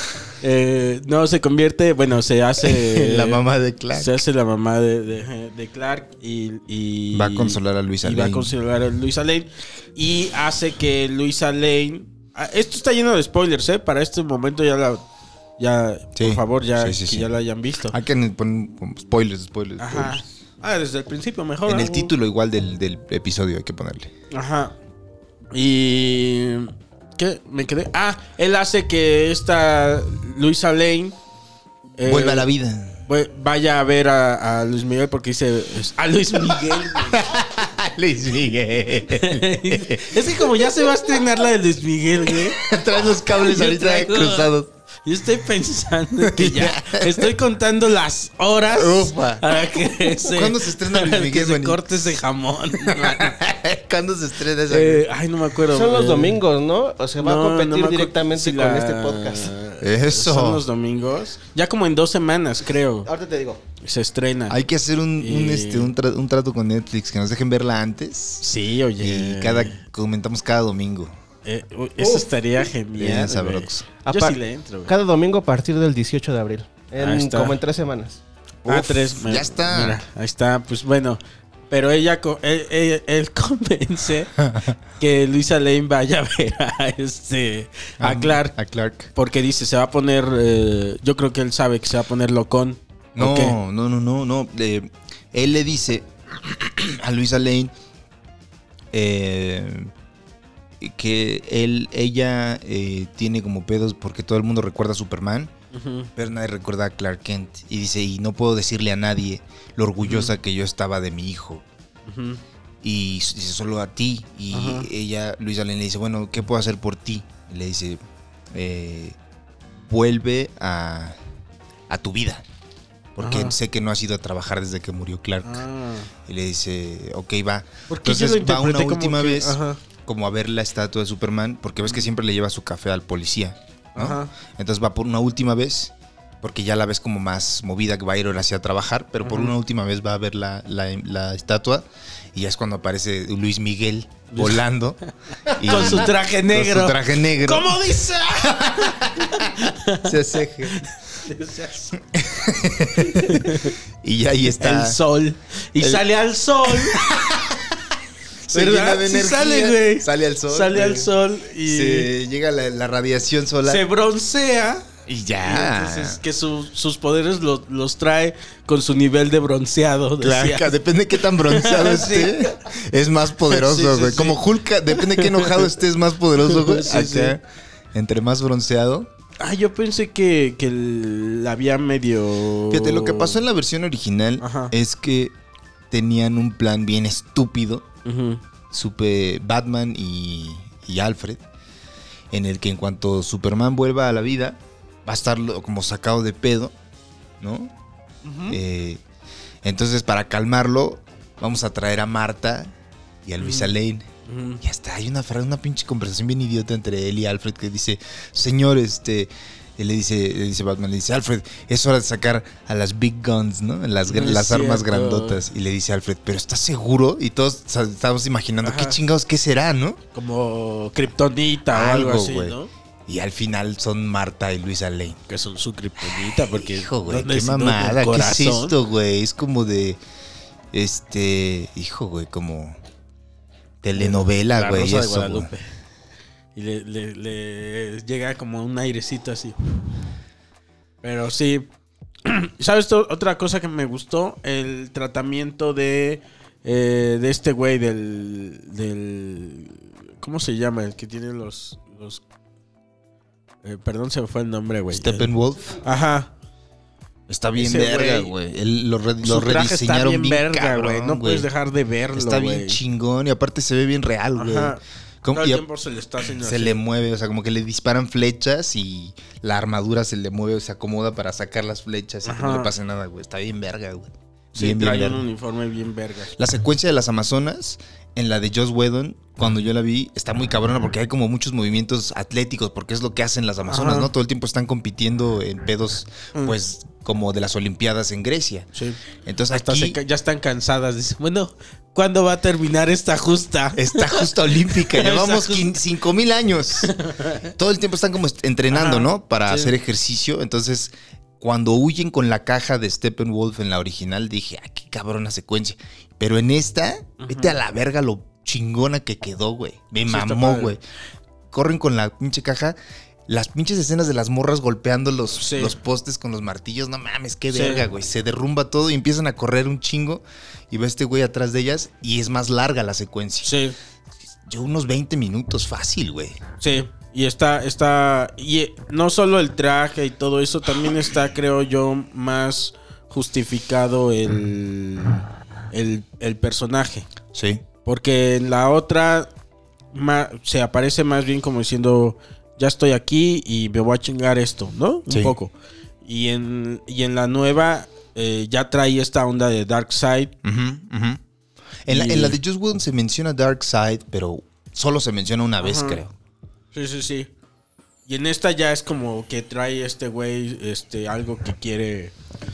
Eh, no, se convierte, bueno, se hace... La mamá de Clark. Se hace la mamá de, de- de Clark y, y- Va a consolar a Luisa Y va a Lane. consolar a Luisa Lane. Y hace que Luisa Lane... ah, Esto está lleno de spoilers, ¿eh? Para este momento ya la... Ya, Sí, por favor, ya, sí, sí, que sí. Ah, ya la hayan visto. Hay que poner spoilers, spoilers. Ajá. spoilers. Ah, desde el principio mejor. En el ah. título igual del, del episodio hay que ponerle. Ajá. Y. ¿Qué? Me quedé. Ah, él hace que esta Luisa Lane. eh, Vuelve a la vida. vue- Vaya a ver a, a Luis Miguel porque dice. es- A Luis Miguel. Luis Miguel. güey. es que como ya se va a estrenar la de Luis Miguel, güey. Traes los cables yo ahorita traigo- cruzados. Yo estoy pensando que ya estoy contando las horas Ufa. para que se, ¿Cuándo se estrena Luis para Miguel, que se maní? corte ese jamón. mano. ¿Cuándo se estrena esa? Eh, ay, no me acuerdo. Son los eh. domingos, ¿no? O sea, va No, a no me competir acuerdo directamente si con la- este podcast. Eso. Son los domingos. Ya como en dos semanas, creo. Ahorita te digo. Se estrena. Hay que hacer un, un, Y- este, un, tra- un trato con Netflix, que nos dejen verla antes. Sí, oye. Y cada comentamos cada domingo. Eh, uy, eso estaría Bien genial. güey. sabroso. Yo Apar- sí le entro, güey. Cada domingo a partir del 18 de abril. En- Ahí está. como en tres semanas. Ah, Uf, tres. me- ya está. mira, ahí está. Pues bueno. Pero ella, co- él, él- él convence que Luisa Lane vaya a ver a este. A Ah, Clark. A Clark. Porque dice, se va a poner. eh, yo creo que él sabe que se va a poner locón. ¿O No, qué? no, no, no, no. Eh, él le dice a Luisa Lane eh, que él, ella eh, tiene como pedos porque todo el mundo recuerda a Superman, Ujú. pero nadie recuerda a Clark Kent. Y dice, y no puedo decirle a nadie lo orgullosa que yo estaba de mi hijo. Ujú. y s- dice solo a ti. Y Ajá. ella, Luisa Lane, le dice, bueno, ¿qué puedo hacer por ti? Y le dice, eh, vuelve a, a tu vida. Porque Ajá. sé que no has ido a trabajar desde que murió Clark. Ah. Y le dice, ok, va. Porque yo lo Entonces va una interpreté como última que- vez ajá. como a ver la estatua de Superman. Porque ves que siempre le lleva su café al policía. ¿no? Ajá. Entonces va por una última vez. Porque ya la ves como más movida que va a ir ahora sí a trabajar. Pero por una última vez va a ver la, la- la estatua. Y ya es cuando aparece Luis Miguel volando. y- Con su traje Con negro. su traje negro. ¿Cómo dice? Se hace- Y ya ahí está. El sol. Y El- sale al sol. Se ¿Verdad? llena de Sí energía, sale, güey. Sale al sol. Sale al güey. sol y Se llega la, la radiación solar. se broncea. Y Y ya. entonces que su- sus poderes lo- los trae con su nivel de bronceado. Claro, decía. depende de qué tan bronceado Sí. esté, es más Sí, poderoso, sí, güey. sí. Como Hulk, depende de qué enojado esté, es más poderoso, güey. Sí, sí. Acá, Entre más bronceado. Ah, yo pensé que, que la había medio. Fíjate, lo que pasó en la versión original Ajá. es que tenían un plan bien estúpido, Ujú. supe Batman y, y Alfred, en el que en cuanto Superman vuelva a la vida, va a estar lo- como sacado de pedo, ¿no? Eh, entonces, para calmarlo, vamos a traer a Marta y a Luisa Lane. Ujú. Y hasta hay una frase, una pinche conversación bien idiota entre él y Alfred que dice, señor, este... Él le dice, le dice Batman, le dice, Alfred, es hora de sacar a las big guns, ¿no? Las, gr- No es las armas cierto. grandotas. Y le dice Alfred, pero ¿estás seguro? Y todos sa- estábamos imaginando, ¿qué Ajá. chingados qué será, no? Como Kryptonita o algo, así, güey. ¿no? Y al final son Marta y Luisa Lane. Que son su Kryptonita porque. Hijo, güey, ¿dónde qué si no en el mamada, ¿qué es corazón? esto, güey? Es como de, este, hijo, güey, como... Telenovela, La Ah, güey. Rosa de eso, güey. Guadalupe. Y le, le- le llega como un airecito así. Pero sí. ¿Sabes to- otra cosa que me gustó? El tratamiento de, eh, de este güey del, del... ¿Cómo se llama? El que tiene los... los eh, perdón, se me fue el nombre, güey. Este Steppenwolf. Ajá. Está bien Ese verga, güey. güey. Él Lo, re- lo Su traje está rediseñaron bien, bien, verga, cabrón, güey. No puedes dejar de verlo, Está bien güey. chingón y aparte se ve bien real, güey. Ajá. Como- Todo el y a- tiempo se le está haciendo se así. le mueve, o sea, como que le disparan flechas y la armadura se le mueve, se acomoda para sacar las flechas y que no Ajá. le pase nada, güey. Está bien verga, güey. Sí, bien, bien trae un verga. uniforme bien verga. La secuencia de las Amazonas, en la de Joss Whedon, cuando yo la vi, está muy cabrona porque hay como muchos movimientos atléticos, porque es lo que hacen las Amazonas, Ajá. Mm. ¿no? Todo el tiempo están compitiendo en pedos, pues, como de las Olimpiadas en Grecia. Sí. Entonces Hasta aquí se ca- ya están cansadas. Dicen, bueno, ¿cuándo va a terminar esta justa? está justa olímpica, Está llevamos justa. 5 mil años. Todo el tiempo están como est- entrenando, Ajá, ¿no? Para sí. hacer ejercicio. Entonces, cuando huyen con la caja de Steppenwolf en la original, dije, ah, qué cabrona secuencia. Pero en esta, vete a la verga lo chingona que quedó, güey. Me está mamó, padre. güey. Corren con la pinche caja. Las pinches escenas de las morras golpeando los, Sí. los postes con los martillos, no mames, qué Sí. verga, güey. Se derrumba todo y empiezan a correr un chingo y va este güey atrás de ellas y es más larga la secuencia. Sí, Yo unos 20 minutos fácil, güey. sí. Y está, está. Y eh, no solo el traje y todo eso, también está, creo yo, más justificado el, el, el personaje. Sí. Porque en la otra ma- se aparece más bien como diciendo, ya estoy aquí y me voy a chingar esto, ¿no? Sí. Un poco. Y en, y en la nueva eh, ya trae esta onda de Dark Side. en, la, Y- en la de Just Whedon se menciona Dark Side, pero solo se menciona una vez, Ajá. creo. Sí, sí, sí. Y en esta ya es como que trae este güey este, algo que quiere